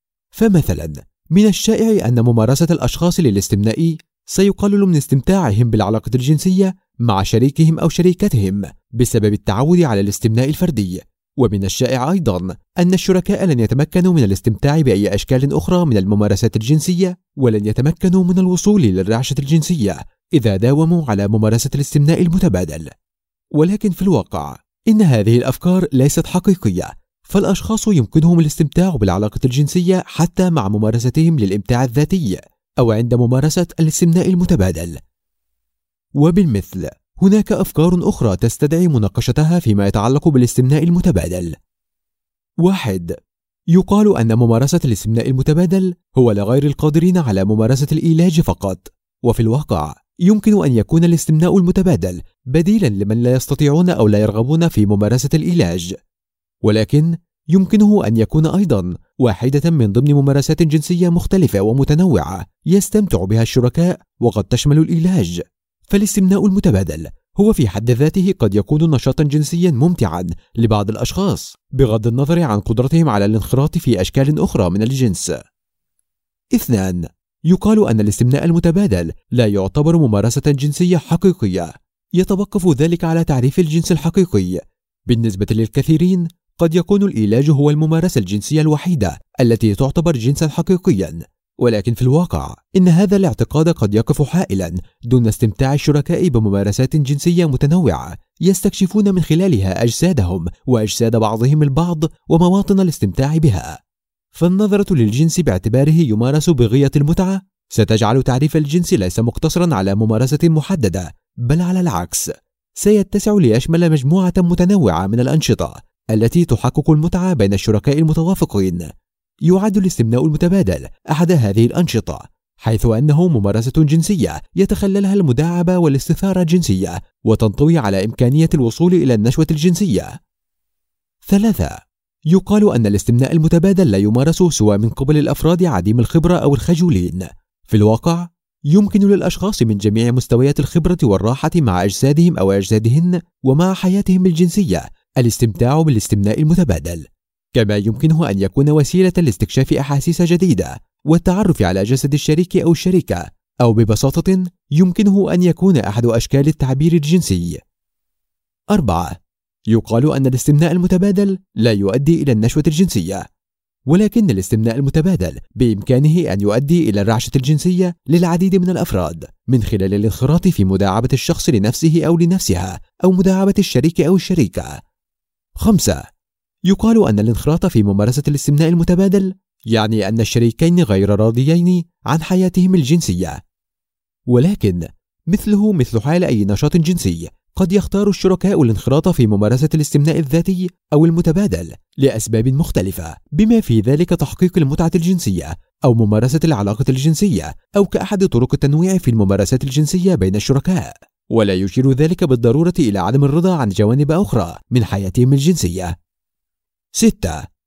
فمثلا، من الشائع أن ممارسة الأشخاص للاستمناء سيقلل من استمتاعهم بالعلاقة الجنسية مع شريكهم أو شريكتهم بسبب التعود على الاستمناء الفردي ومن الشائع أيضا أن الشركاء لن يتمكنوا من الاستمتاع بأي أشكال أخرى من الممارسات الجنسية ولن يتمكنوا من الوصول للرعشة الجنسية إذا داوموا على ممارسة الاستمناء المتبادل. ولكن في الواقع إن هذه الأفكار ليست حقيقية فالأشخاص يمكنهم الاستمتاع بالعلاقة الجنسية حتى مع ممارستهم للإمتاع الذاتي أو عند ممارسة الاستمناء المتبادل. وبالمثل هناك أفكار أخرى تستدعي مناقشتها فيما يتعلق بالاستمناء المتبادل. واحد يقال أن ممارسة الاستمناء المتبادل هو لغير القادرين على ممارسة الإيلاج فقط، وفي الواقع يمكن أن يكون الاستمناء المتبادل بديلا لمن لا يستطيعون أو لا يرغبون في ممارسة الإيلاج، ولكن يمكنه أن يكون أيضا واحدة من ضمن ممارسات جنسية مختلفة ومتنوعة يستمتع بها الشركاء وقد تشمل الإيلاج. فالاستمناء المتبادل هو في حد ذاته قد يكون نشاطا جنسيا ممتعا لبعض الأشخاص بغض النظر عن قدرتهم على الانخراط في أشكال أخرى من الجنس. اثنان يقال أن الاستمناء المتبادل لا يعتبر ممارسة جنسية حقيقية يتوقف ذلك على تعريف الجنس الحقيقي بالنسبة للكثيرين قد يكون الإيلاج هو الممارسة الجنسية الوحيدة التي تعتبر جنسا حقيقيا ولكن في الواقع إن هذا الاعتقاد قد يقف حائلا دون استمتاع الشركاء بممارسات جنسية متنوعة يستكشفون من خلالها أجسادهم وأجساد بعضهم البعض ومواطن الاستمتاع بها. فالنظرة للجنس باعتباره يمارس بغية المتعة؟ ستجعل تعريف الجنس ليس مقتصرا على ممارسة محددة بل على العكس. سيتسع ليشمل مجموعة متنوعة من الأنشطة التي تحقق المتعة بين الشركاء المتوافقين. يعد الاستمناء المتبادل أحد هذه الأنشطة حيث أنه ممارسة جنسية يتخللها المداعبة والاستثارة الجنسية وتنطوي على إمكانية الوصول إلى النشوة الجنسية. ثلاثة يقال أن الاستمناء المتبادل لا يمارس سوى من قبل الأفراد عديم الخبرة أو الخجولين. في الواقع يمكن للأشخاص من جميع مستويات الخبرة والراحة مع أجسادهم أو أجسادهن ومع حياتهم الجنسية الاستمتاع بالاستمناء المتبادل كما يمكنه أن يكون وسيلة لاستكشاف أحاسيس جديدة والتعرف على جسد الشريك أو الشريكة أو ببساطة يمكنه أن يكون أحد أشكال التعبير الجنسي. أربعة يقال أن الاستمناء المتبادل لا يؤدي إلى النشوة الجنسية ولكن الاستمناء المتبادل بإمكانه أن يؤدي إلى الرعشة الجنسية للعديد من الأفراد من خلال الانخراط في مداعبة الشخص لنفسه أو لنفسها أو مداعبة الشريك أو الشريكة. خمسة يقال أن الانخراط في ممارسة الاستمناء المتبادل يعني أن الشريكين غير راضيين عن حياتهم الجنسية. ولكن مثله مثل حال أي نشاط جنسي قد يختار الشركاء الانخراط في ممارسة الاستمناء الذاتي أو المتبادل لأسباب مختلفة بما في ذلك تحقيق المتعة الجنسية أو ممارسة العلاقة الجنسية أو كأحد طرق التنويع في الممارسات الجنسية بين الشركاء. ولا يشير ذلك بالضرورة إلى عدم الرضا عن جوانب أخرى من حياتهم الجنسية. 6.